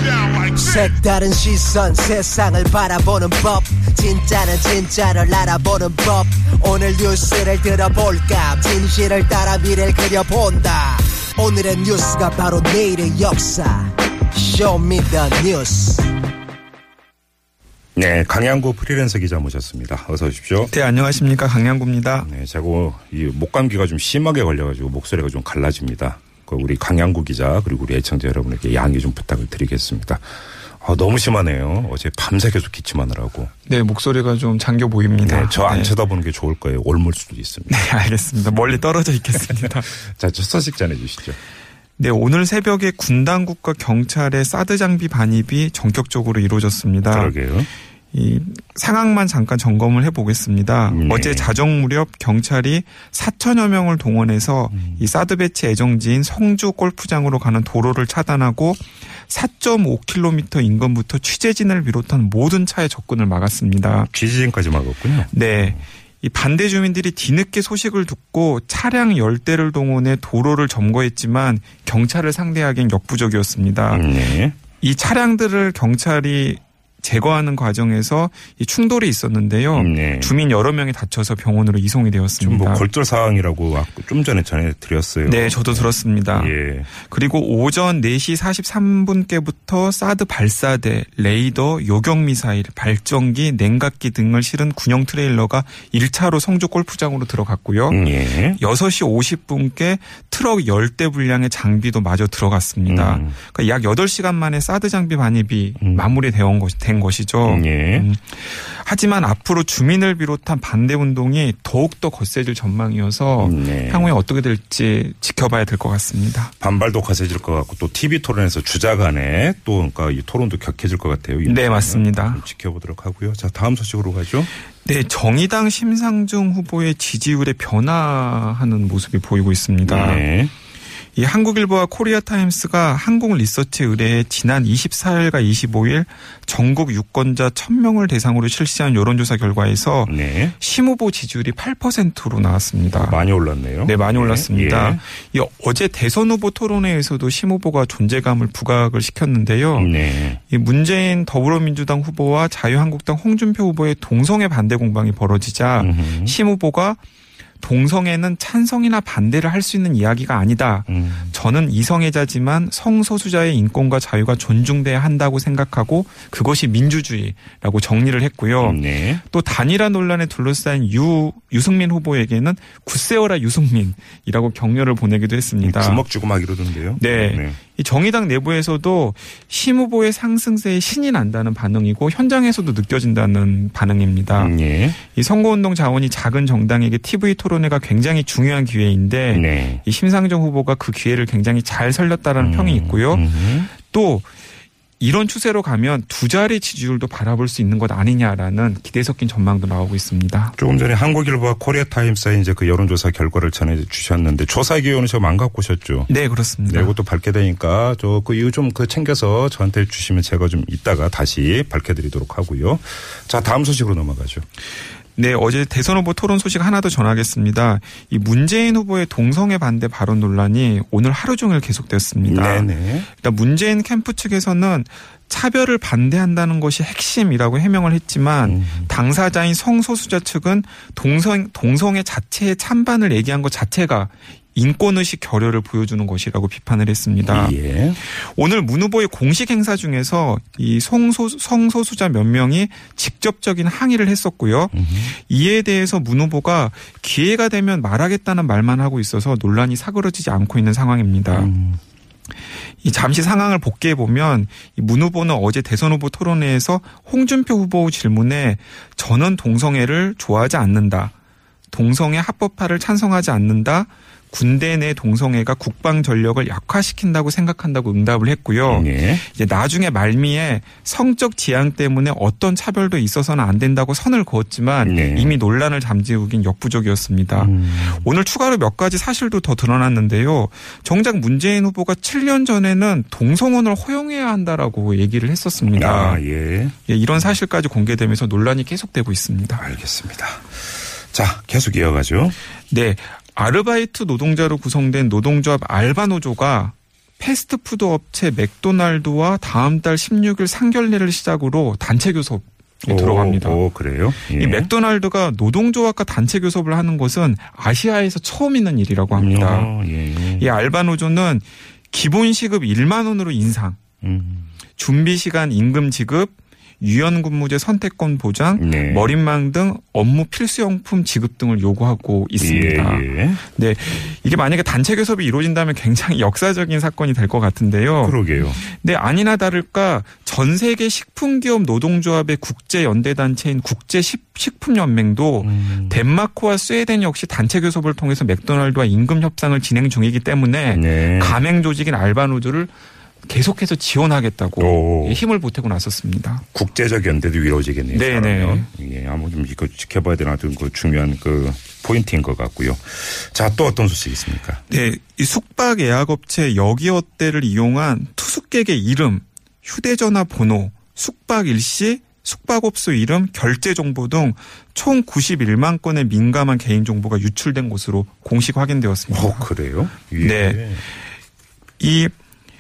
색다른 시선 세상을 바라보는 법. 진짜는 진짜를 알아보는 법. 오늘 뉴스를 들어볼까? 진실을 따라 미래를 그려본다. 오늘의 뉴스가 바로 내일의 역사. 쇼미더 뉴스 네, 강양구 프리랜서 기자 모셨습니다. 어서 오십시오. 네, 안녕하십니까. 강양구입니다. 네, 제가 이 목감기가 좀 심하게 걸려가지고 목소리가 좀 갈라집니다. 그 우리 강양구 기자 그리고 우리 애청자 여러분에게 양해 좀 부탁을 드리겠습니다. 아, 너무 심하네요. 어제 밤새 계속 기침하느라고. 네, 목소리가 좀 잠겨 보입니다. 네, 저안 네. 쳐다보는 게 좋을 거예요. 옮을 수도 있습니다. 네, 알겠습니다. 멀리 떨어져 있겠습니다. 자, 첫 소식 전해주시죠. 네, 오늘 새벽에 군 당국과 경찰의 사드 장비 반입이 전격적으로 이루어졌습니다. 그러게요. 이 상황만 잠깐 점검을 해보겠습니다. 네. 어제 자정 무렵 경찰이 4천여 명을 동원해서 음. 이 사드 배치 애정지인 성주 골프장으로 가는 도로를 차단하고 4.5km 인근부터 취재진을 비롯한 모든 차의 접근을 막았습니다. 취지진까지 막았군요. 네. 이 반대 주민들이 뒤늦게 소식을 듣고 차량 열대를 동원해 도로를 점거했지만 경찰을 상대하기엔 역부족이었습니다. 음, 네. 이 차량들을 경찰이 제거하는 과정에서 이 충돌이 있었는데요. 음, 네. 주민 여러 명이 다쳐서 병원으로 이송이 좀 되었습니다. 뭐 골절 상황이라고 좀 전에 전해드렸어요. 네, 저도 들었습니다. 예. 그리고 오전 4시 43분께부터 사드 발사대, 레이더, 요격 미사일, 발전기, 냉각기 등을 실은 군용 트레일러가 1차로 성주 골프장으로 들어갔고요. 음, 예. 6시 50분께 트럭 10대 분량의 장비도 마저 들어갔습니다. 음. 그러니까 약 8시간 만에 사드 장비 반입이 음. 마무리된 것이, 된 것이죠. 음, 예. 음. 하지만 앞으로 주민을 비롯한 반대 운동이 더욱더 거세질 전망이어서 음, 네. 향후에 어떻게 될지 지켜봐야 될 것 같습니다. 반발도 거세질 것 같고 또 TV 토론에서 주자 간에 또 그러니까 이 토론도 격해질 것 같아요. 이 네, 맞습니다. 좀 지켜보도록 하고요. 자, 다음 소식으로 가죠. 네, 정의당 심상정 후보의 지지율에 변화하는 모습이 보이고 있습니다. 네. 이 한국일보와 코리아타임스가 한국 리서치 의뢰에 지난 24일과 25일 전국 유권자 1000명을 대상으로 실시한 여론조사 결과에서 네. 심 후보 지지율이 8%로 나왔습니다. 많이 올랐네요. 네, 많이 올랐습니다. 예. 이 어제 대선 후보 토론회에서도 심 후보가 존재감을 부각을 시켰는데요. 네. 이 문재인 더불어민주당 후보와 자유한국당 홍준표 후보의 동성애 반대 공방이 벌어지자 음흠. 심 후보가 동성애는 찬성이나 반대를 할 수 있는 이야기가 아니다. 음. 저는 이성애자지만 성소수자의 인권과 자유가 존중돼야 한다고 생각하고 그것이 민주주의라고 정리를 했고요. 네. 또 단일화 논란에 둘러싸인 유 유승민 후보에게는 굳세어라 유승민이라고 격려를 보내기도 했습니다. 주먹 주고 막 이러던데요. 네. 이 정의당 내부에서도 심 후보의 상승세에 신이 난다는 반응이고 현장에서도 느껴진다는 반응입니다. 음, 예. 이 선거운동 자원이 작은 정당에게 TV 토론회가 굉장히 중요한 기회인데 네. 이 심상정 후보가 그 기회를 굉장히 잘 살렸다라는 평이 있고요. 음. 또 이런 추세로 가면 두 자리 지지율도 바라볼 수 있는 것 아니냐라는 기대 섞인 전망도 나오고 있습니다. 조금 전에 한국일보와 코리아타임스에 이제 그 여론조사 결과를 전해 주셨는데 조사 기호는 지금 안 갖고 오셨죠? 네, 그렇습니다. 네, 이것도 밝게 되니까 저 그 이유 좀 그 챙겨서 저한테 주시면 제가 좀 이따가 다시 밝혀드리도록 하고요. 자, 다음 소식으로 넘어가죠. 네, 어제 대선 후보 토론 소식 하나 더 전하겠습니다. 이 문재인 후보의 동성애 반대 발언 논란이 오늘 하루 종일 계속됐습니다. 네네. 일단 문재인 캠프 측에서는 차별을 반대한다는 것이 핵심이라고 해명을 했지만 음. 당사자인 성소수자 측은 동성 동성애 자체의 찬반을 얘기한 것 자체가 인권의식 결여를 보여주는 것이라고 비판을 했습니다. 예. 오늘 문 후보의 공식 행사 중에서 이 성소, 성소수자 몇 명이 직접적인 항의를 했었고요. 이에 대해서 문 후보가 기회가 되면 말하겠다는 말만 하고 있어서 논란이 사그러지지 않고 있는 상황입니다. 음. 이 잠시 상황을 복귀해 보면 문 후보는 어제 대선 후보 토론회에서 홍준표 후보 질문에 저는 동성애를 좋아하지 않는다. 동성애 합법화를 찬성하지 않는다. 군대 내 동성애가 국방 전력을 약화시킨다고 생각한다고 응답을 했고요. 예. 이제 나중에 말미에 성적 지향 때문에 어떤 차별도 있어서는 안 된다고 선을 그었지만 네. 이미 논란을 잠재우긴 역부족이었습니다. 음. 오늘 추가로 몇 가지 사실도 더 드러났는데요. 정작 문재인 후보가 7년 전에는 동성혼을 허용해야 한다라고 얘기를 했었습니다. 아, 예. 예, 이런 사실까지 공개되면서 논란이 계속되고 있습니다. 알겠습니다. 자, 계속 이어가죠. 네. 아르바이트 노동자로 구성된 노동조합 알바노조가 패스트푸드 업체 맥도날드와 다음 달 16일 상견례를 시작으로 단체 교섭에 들어갑니다. 오, 오, 그래요? 예. 이 맥도날드가 노동조합과 단체 교섭을 하는 것은 아시아에서 처음 있는 일이라고 합니다. 어, 예. 이 알바 노조는 기본 시급 1만 원으로 인상, 음. 준비 시간 임금 지급, 유연 근무제 선택권 보장, 네. 머릿망 등 업무 필수용품 지급 등을 요구하고 있습니다. 예, 예. 네, 이게 만약에 단체 교섭이 이루어진다면 굉장히 역사적인 사건이 될 것 같은데요. 그러게요. 네, 아니나 다를까 전 세계 식품기업 노동조합의 국제 연대 단체인 국제 식- 식품연맹도 음. 덴마크와 스웨덴 역시 단체 교섭을 통해서 맥도날드와 임금 협상을 진행 중이기 때문에 네. 가맹 조직인 알바노조를 계속해서 지원하겠다고 오. 예, 힘을 보태고 나섰습니다. 국제적 연대도 이루어지겠네요. 네, 그러면. 예, 아무 좀 이거 지켜봐야 되나 하여튼 그 중요한 그 포인트인 것 같고요. 자, 또 어떤 소식이 있습니까? 네, 이 숙박 예약업체 여기어때를 이용한 투숙객의 이름, 휴대전화 번호, 숙박 일시, 숙박업소 이름, 결제 정보 등 총 91만 건의 민감한 개인 정보가 유출된 것으로 공식 확인되었습니다. 어, 그래요? 예. 네. 이,